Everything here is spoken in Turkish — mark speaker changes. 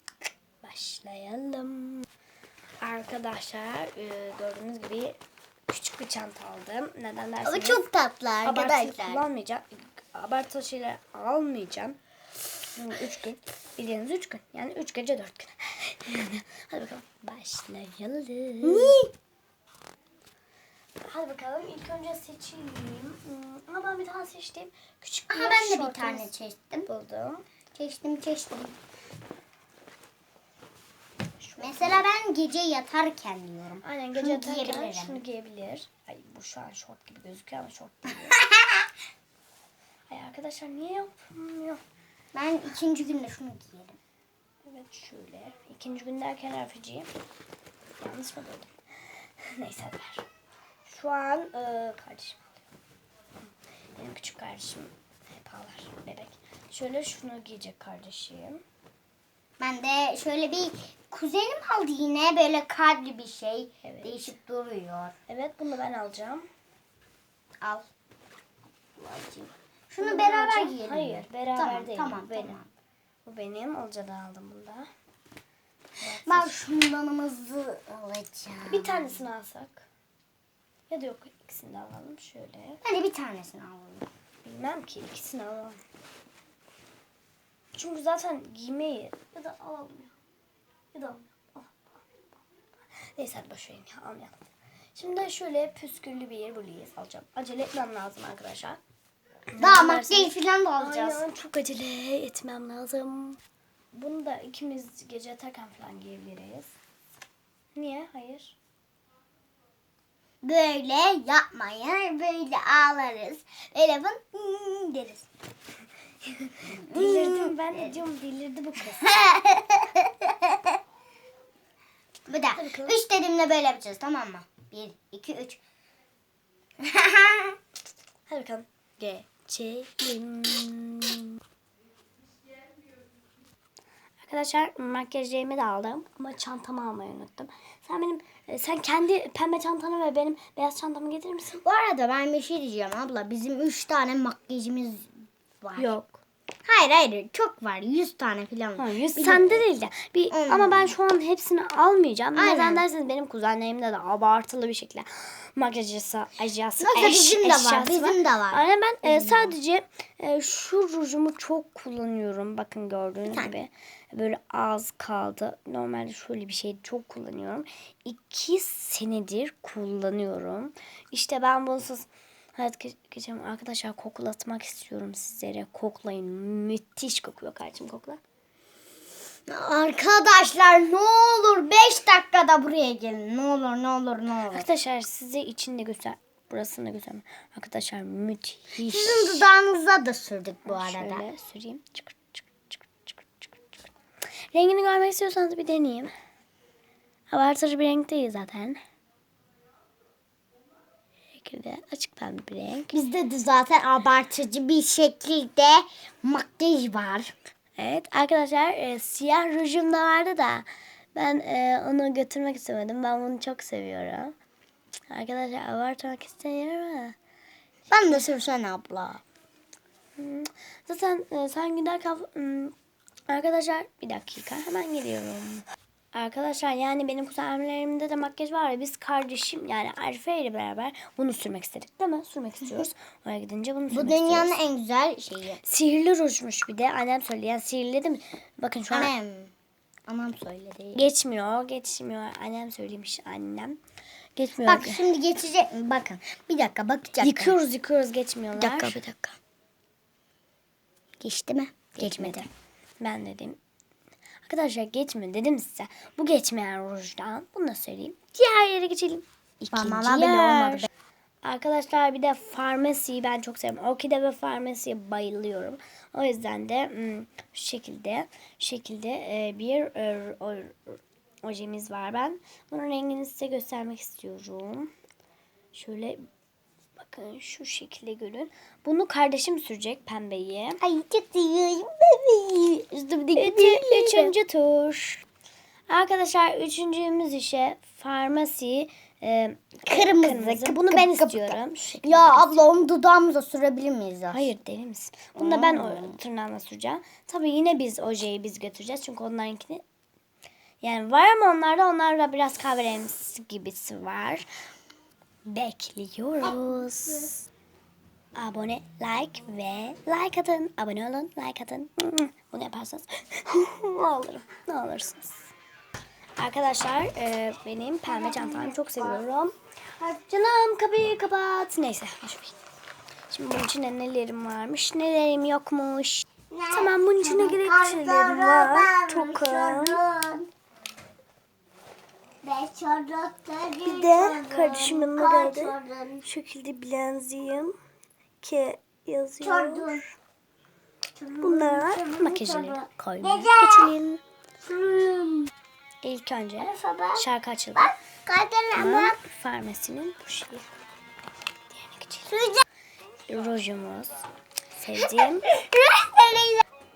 Speaker 1: Başlayalım. Arkadaşlar e, gördüğünüz gibi küçük bir çanta aldım. Neden derseniz
Speaker 2: Ama çok tatlı
Speaker 1: abartılı
Speaker 2: arkadaşlar.
Speaker 1: kullanmayacağım. Abartılı şeyler almayacağım. Yani üç gün. Bildiğiniz üç gün. Yani üç gece dört gün. Hadi bakalım. Başlayalım. Hadi bakalım. İlk önce seçeyim. Ama ben bir tane seçtim. Küçük bir
Speaker 2: Aha ben de bir tane çeşittim.
Speaker 1: buldum.
Speaker 2: Çeşittim çeşittim. Mesela ben gece yatarken diyorum.
Speaker 1: Aynen gece
Speaker 2: Şunu
Speaker 1: yatarken
Speaker 2: giyebilirim.
Speaker 1: şunu giyebilir. Ay bu şu an şort gibi gözüküyor ama şort değil. Ay arkadaşlar niye yapmıyor?
Speaker 2: Ben ikinci günde şunu giyerim.
Speaker 1: Evet şöyle. İkinci gün derken Rafici. Yanlış mı dedim? Neyse ver. Şu an e, kardeşim. Benim küçük kardeşim hep ağlar. Bebek. Şöyle şunu giyecek kardeşim.
Speaker 2: Ben de şöyle bir kuzenim aldı yine böyle kalpli bir şey.
Speaker 1: Evet.
Speaker 2: Değişik duruyor.
Speaker 1: Evet bunu ben alacağım.
Speaker 2: Al. Şunu
Speaker 1: Bunu
Speaker 2: beraber
Speaker 1: alacağım.
Speaker 2: giyelim.
Speaker 1: Hayır beraber
Speaker 2: tamam,
Speaker 1: değil.
Speaker 2: Tamam
Speaker 1: benim.
Speaker 2: tamam.
Speaker 1: Bu benim. Olca da aldım bunda.
Speaker 2: Ben şundanımızı alacağım.
Speaker 1: Bir tanesini alsak. Ya da yok ikisini de alalım şöyle.
Speaker 2: Hadi bir tanesini alalım.
Speaker 1: Bilmem ki ikisini alalım. Çünkü zaten giymeyi ya da alalım ya. Ya da almayalım. Al, al, al. Neyse hadi boş verin ya almayalım. Şimdi şöyle püsküllü bir yer bulayız alacağım. Acele etmem lazım arkadaşlar.
Speaker 2: Daha
Speaker 1: dersiniz?
Speaker 2: falan da alacağız.
Speaker 1: Aynen çok acele etmem lazım. Bunu da ikimiz gece yatarken falan giyebiliriz. Niye? Hayır.
Speaker 2: Böyle yapmayın, böyle ağlarız. Böyle fın hmm deriz.
Speaker 1: Delirdim ben de diyorum delirdi bu kız. Hadi bakalım.
Speaker 2: Üç dediğimde böyle yapacağız tamam mı? Bir, iki, üç.
Speaker 1: Hadi bakalım. Geçelim. Arkadaşlar makyajlarımı da aldım ama çantamı almayı unuttum. Sen benim e, sen kendi pembe çantanı ve benim beyaz çantamı getirir misin?
Speaker 2: Bu arada ben bir şey diyeceğim abla. Bizim üç tane makyajımız var.
Speaker 1: Yok.
Speaker 2: Hayır hayır çok var. Yüz tane falan.
Speaker 1: Ha, yüz
Speaker 2: Bir
Speaker 1: sende
Speaker 2: dakika.
Speaker 1: değil de. Bir, ama ben şu an hepsini almayacağım.
Speaker 2: Aynen.
Speaker 1: Neden derseniz benim kuzenlerimde de abartılı bir şekilde makyajısı, eşyası,
Speaker 2: Nasıl
Speaker 1: eş-
Speaker 2: bizim de var, bizim de var.
Speaker 1: Aynen ben e, sadece e, şu rujumu çok kullanıyorum. Bakın gördüğünüz gibi. Böyle az kaldı. Normalde şöyle bir şey çok kullanıyorum. İki senedir kullanıyorum. İşte ben bunsuz hayat ge- geçemem. Arkadaşlar koklatmak istiyorum sizlere. Koklayın. Müthiş kokuyor kardeşim kokla.
Speaker 2: Arkadaşlar ne olur 5 dakikada buraya gelin. Ne olur ne olur ne olur.
Speaker 1: Arkadaşlar size içinde göster. Burasını da göstermem. Arkadaşlar müthiş.
Speaker 2: Sizin dudağınıza da sürdük bu arada.
Speaker 1: Şöyle süreyim. Çıkır, çıkır, çıkır, çıkır, çıkır, çıkır. Rengini görmek istiyorsanız bir deneyeyim. Abartıcı bir renk değil zaten. Şekilde açık pembe bir renk.
Speaker 2: Bizde de zaten abartıcı bir şekilde makyaj var.
Speaker 1: Evet arkadaşlar e, siyah rujum da vardı da ben e, onu götürmek istemedim. Ben bunu çok seviyorum. Arkadaşlar abartmak istemiyorum ama
Speaker 2: Ben de sürsen abla.
Speaker 1: Hmm, Zaten e, sen giderken hmm, arkadaşlar bir dakika hemen geliyorum. Arkadaşlar yani benim kuzenlerimde de makyaj var ya biz kardeşim yani Arife ile beraber bunu sürmek istedik değil mi? Sürmek istiyoruz. Oraya gidince bunu
Speaker 2: Bu
Speaker 1: sürmek
Speaker 2: dünyanın
Speaker 1: istiyoruz.
Speaker 2: en güzel şeyi.
Speaker 1: Sihirli rujmuş bir de annem söyledi. Yani sihirli değil mi? Bakın şu an
Speaker 2: Annem. Anam söyledi.
Speaker 1: geçmiyor geçmiyor. Annem söylemiş annem. Geçmiyor.
Speaker 2: Bak şimdi geçecek mi? Bakın. Bir dakika bakacak.
Speaker 1: Yıkıyoruz yıkıyoruz geçmiyorlar.
Speaker 2: Bir dakika bir dakika. Geçti mi?
Speaker 1: Geçmedi. Ben dedim. Arkadaşlar geçmiyor dedim size. Bu geçmeyen rujdan. Bunu da söyleyeyim. Diğer yere geçelim. İkinci
Speaker 2: Bana bile
Speaker 1: yer.
Speaker 2: olmadı.
Speaker 1: Arkadaşlar bir de farmasiyi ben çok seviyorum. Orkide ve farmasiye bayılıyorum. O yüzden de hmm, şu şekilde şu şekilde e, bir e, o- ojemiz var ben. Bunun rengini size göstermek istiyorum. Şöyle bakın şu şekilde görün. Bunu kardeşim sürecek pembeyi.
Speaker 2: Ay çok seviyorum bebeği.
Speaker 1: Üçüncü tur. Arkadaşlar üçüncümüz işe farmasi e,
Speaker 2: Kırmızı.
Speaker 1: Bunu
Speaker 2: Kıp
Speaker 1: ben
Speaker 2: kıp kıp.
Speaker 1: istiyorum. Şekilde.
Speaker 2: Ya abla onu dudağımıza sürebilir miyiz ya?
Speaker 1: Hayır deli misin? Bunu da ben o tırnağına süreceğim. Tabii yine biz ojeyi biz götüreceğiz. Çünkü onlarınkini yani var ama onlarda onlarda biraz kahverengi gibisi var. Bekliyoruz. Abone, like ve like atın. Abone olun, like atın. Bunu yaparsanız ne olurum, ne olursunuz. Arkadaşlar e, benim pembe çantamı çok seviyorum. Canım kapıyı kapat. Neyse. Şimdi bunun içinde nelerim varmış, nelerim yokmuş. Tamam bunun içine gerekli şeylerim var. Tokum. Bir de kardeşim yanına geldi. Şekilde bilenziyim ki yazıyor. Bunlar var. Makyajları koymaya geçelim. İlk önce şarkı açıldı. Ama farmasinin bu şeyi. Diğerine geçelim. Rujumuz. Sevdiğim